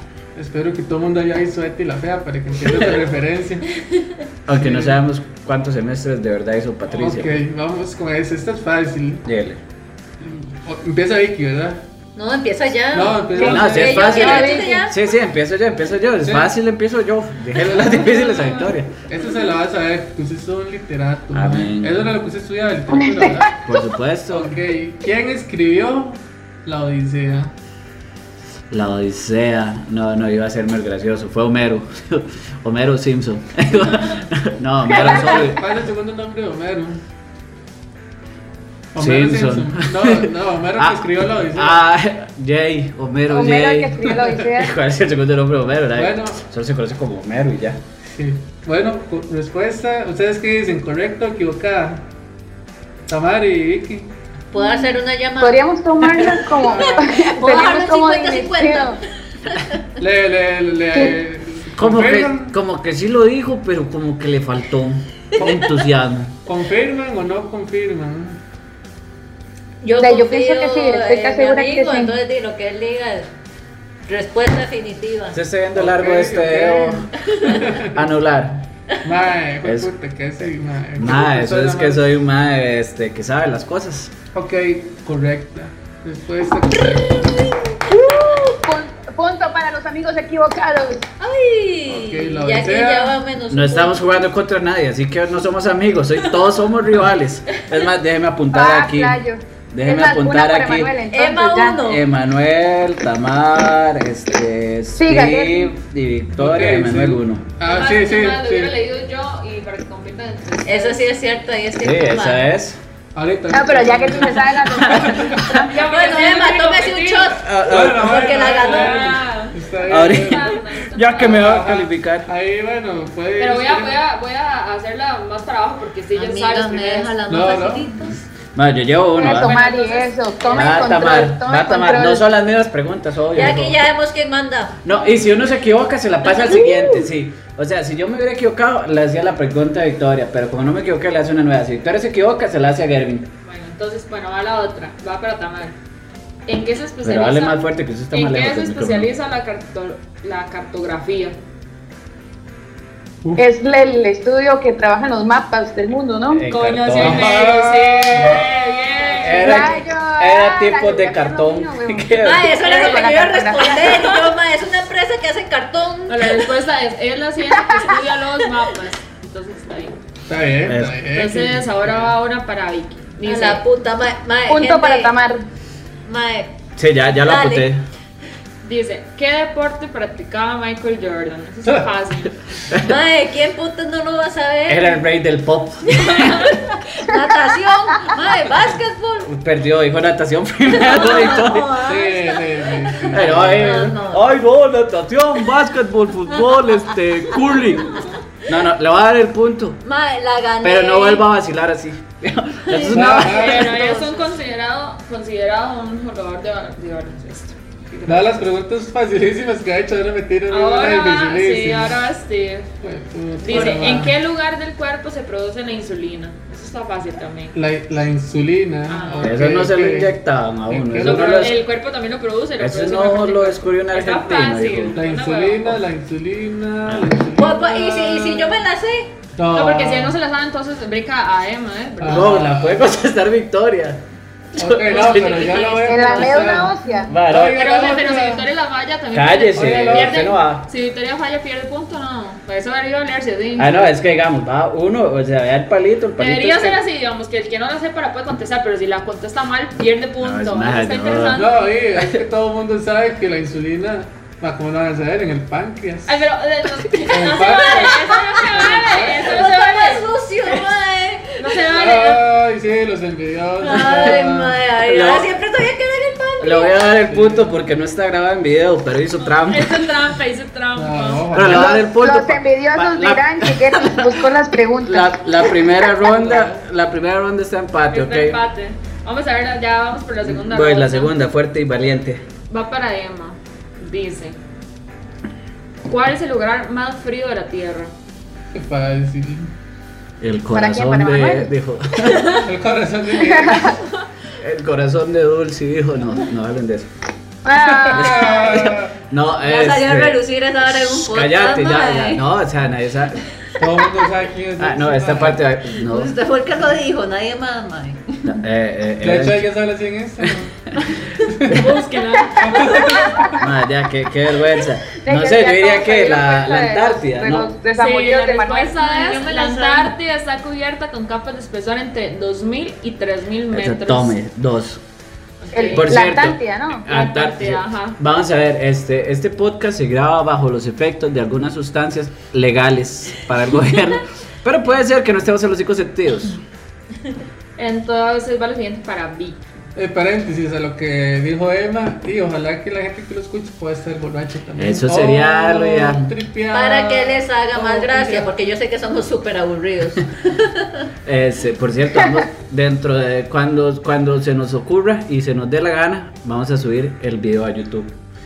Espero que todo el mundo haya visto Betty la fea para que entienda la referencia. Aunque no sabemos cuántos semestres de verdad hizo Patricia. Ok, vamos con eso. Esta es fácil. Lléguele. O- Empieza Vicky, ¿verdad? No, empieza ya. No, empieza- No, sí es Yo- fácil. yo- yo- ya. Sí, sí, empiezo yo, empiezo yo. Es Sí. fácil, empiezo yo. Déjenle las difíciles a Victoria. Esto se la vas a ver, que usted es un literato. ¿no? Amén. Eso era lo que usted estudiaba, literatura, ¿verdad? Por supuesto. Ok, ¿quién escribió La Odisea? La Odisea. No, no, iba a ser más gracioso. Fue Homero. Homero Simpson. no, Homero Sol. ¿Cuál es el segundo nombre de Homero? Simpson. No, no, Homero que escribió La Odisea. Ah, Jay, Homero, Homero, Jay. el que escribió la Odisea. ¿Cuál es el segundo nombre de Homero? Nadie- Bueno. Solo se conoce como Homero y ya. Sí. Bueno, co- respuesta. ¿Ustedes qué dicen? ¿Correcto o equivocada? Tamari y Vicky. Puedo hacer una llamada. Podríamos tomarlas como. tenemos darle como 50-50. dimensión. Le, le, le. Como que, ¿Confirman? como que sí lo dijo, pero como que le faltó entusiasmo. ¿Confirman o no confirman? Yo, Da, yo confío pienso que sí, estoy en casi mi segura que amigo, sí. Entonces, di lo que él diga es respuesta definitiva. Se está viendo largo Ok, este ok. dedo anular. Mae, hijo de Es- puta, que ese, mae. Nada, eso es que Mae. soy un mae este, que sabe las cosas. Ok, correcta. Respuesta correcta. Pun- Punto para los amigos equivocados. Ay, Ok, la ya que ya desea. va menos. No un estamos jugando contra nadie, así que no somos amigos, soy- todos somos rivales. Es más, déjeme apuntar Ah, aquí. playo. Déjeme Es más, una apuntar para aquí. Manuel, entonces, Emma ya. uno. Emanuel, Tamar, este, Steve Gabriel. y Victoria, Ok, Emanuel sí. 1. Ah, Además, sí, sí, además, lo hubiera sí. leído yo y para que compitan entre punto. ustedes. Eso sí es cierto, ahí es que Sí, esa es. Ahorita. No, Ah, pero ya que tú me sabes las respuestas. Ya, Bueno, ya Emma, tienen que tómese un competir. shot. Ah, porque la ganó. Está bien. Ahorita. Ya que me Ah, va a Ajá. calificar. Ahí, bueno, puede. Pero voy a, voy, a, voy a hacerla más para abajo porque si ella sabe Amigos, las me deja primeras. las No, más no. facilitas. No, yo llevo uno. ¿ah? Voy ¿verdad? a tomar y eso. Tome Va a control. tomar, tome va a tomar. control. ah, No son las mismas preguntas, obvio. Ya no. aquí ya vemos quién manda. No, y si uno se equivoca, se la pasa al siguiente, sí. O sea, si yo me hubiera equivocado, le hacía la pregunta a Victoria, pero como no me equivoqué, le hace una nueva. Si Victoria se equivoca, se la hace a Gervin. Bueno, entonces, bueno, va la otra. Va para Tamar. ¿En qué se especializa? Pero hable más fuerte, que usted está ¿En más qué lejos. se del micrófono. especializa la, carto- la cartografía? Es el- el estudio que trabajan los mapas del mundo, ¿no? En Coño, cartón. sí, negro, sí. Bien. Era, Rayo, ah, era la tipo de geografía cartón. no vino, que- Ma, eso era lo que Con la yo iba a cartografía. responder. Y yo, ma, es una empresa que hace cartón. No, la respuesta es, es la ciencia que estudia los mapas. Entonces está bien. Está bien, está Es- bien. Entonces ahora va una para Vicky. Ni la puta, ma, ma, Punto gente, para Tamar. Mae, Sí, ya, ya lo Dale. Eh, apunté. Dice, ¿qué deporte practicaba Michael Jordan? Eso es fácil. Mae, ¿quién putas no lo va a saber? Era el rey del pop. Natación, mae, básquetbol. Perdió, dijo natación primero y todo. Sí, sí, sí. Ay, no, ay, No, no. ay, no, natación, básquetbol, fútbol, este, curling. No, no, le voy a dar el punto. Mae, la gané. Pero no vuelva a vacilar así. Esto es una- Bueno, ellos son considerados considerado un jugador de, de baloncesto. Nada, las preguntas facilísimas que ha hecho ahora me tiran una Ahora, sí, dificilísima. ahora Steve. Puta, Dice, va. ¿en qué lugar del cuerpo se produce la insulina? Eso está fácil también. La, la insulina. Ah. ok, Eso no se lo ok. inyectaban a uno. Ok. Eso Lo no pro- lo el cuerpo también lo produce. Lo Eso produce no una parte- lo descubrió un Está argentino, fácil. dijo. La Una insulina, huevada. la insulina, la Pues, pues, insulina. ¿Y, si, y si yo me la sé. No, porque si él no se la sabe, entonces brinca a Emma, ¿eh? Ah. No, la puede contestar Victoria. Ok, no, pero ya lo voy a En la médula contestar. ósea. Vale, Oiga, Pero, la pero si otra. Victoria la falla también. Cállese, Oiga, pierde- usted no va. Si Victoria falla, pierde punto, no. Pues eso debería valerse, sí. Ah, no, es que digamos, va uno, o sea, vea el palito, el palito. Debería es que- ser así, digamos, que el que no la sepa la puede contestar, pero si la contesta mal, pierde punto. No, es Eso mal, está no. interesante. No, y es que todo el mundo sabe que la insulina, va como no van a saber, en el páncreas. Ay, pero eh, no, no se vale, En eso no el se páncreas. vale, eso No no se está vale, más sucio, mae. no se vale. Ay, sí, los envidiosos. Ay, ah. mae, ay, No. ah, siempre todavía queda en el pan. Le voy a dar el punto porque no está grabado en video, pero hizo trampa. Eso es trampa, hice No, trampa. no, Pero le voy a dar el punto. Los pa- pa- envidiosos la- dirán que Getty buscó las preguntas. La, la primera ronda, la primera ronda está empate, Está ok. empate. Vamos a ver, ya vamos por la segunda Voy, la ronda. segunda, fuerte y valiente. Va para Emma. Dice: ¿Cuál es el lugar más frío de la tierra? Fácil. El ¿Para quién? corazón ¿Para de, Manuel? dijo, El corazón de mi hija. el corazón de Dulce, dijo, no, no hablen de eso. Ah, No, Ya es. salió a relucir esa hora en un podcast. Cállate, ya, ya, mae. no, o sea, nadie sabe. Todo el mundo sabe quién es. Ah, no, Dulce, esta mae. parte, va- no. Usted fue el que lo dijo, nadie más, mae. no, eh, eh, De hecho, eh, ¿alguien sabe quién es? Búsquela. mae, ya, qué, qué vergüenza. de No que sé, ya yo diría todos se que dieron la, cuenta la de los- Antártida, de ¿no? los Sí, desamuríos la de Manuel. respuesta Yo es me la la sé. Antártida está cubierta con capas de espesor entre 2.000 y 3.000 Esa, metros. tome, dos. El- Por la cierto. Antártida, ¿no? La Antártida, ajá. Vamos a ver, este, este podcast se graba bajo los efectos de algunas sustancias legales para el gobierno. Pero puede ser que no estemos en los cinco sentidos. Entonces va lo siguiente para B. Eh, paréntesis a lo que dijo Emma y ojalá que la gente que lo escuche pueda ser borracho también. Eso sería lo ideal. tripeado. Para que les haga más Oh, gracia, tripeado. porque yo sé que somos súper aburridos. Este, por cierto, vamos, dentro de cuando, cuando se nos ocurra y se nos dé la gana, vamos a subir el video a YouTube.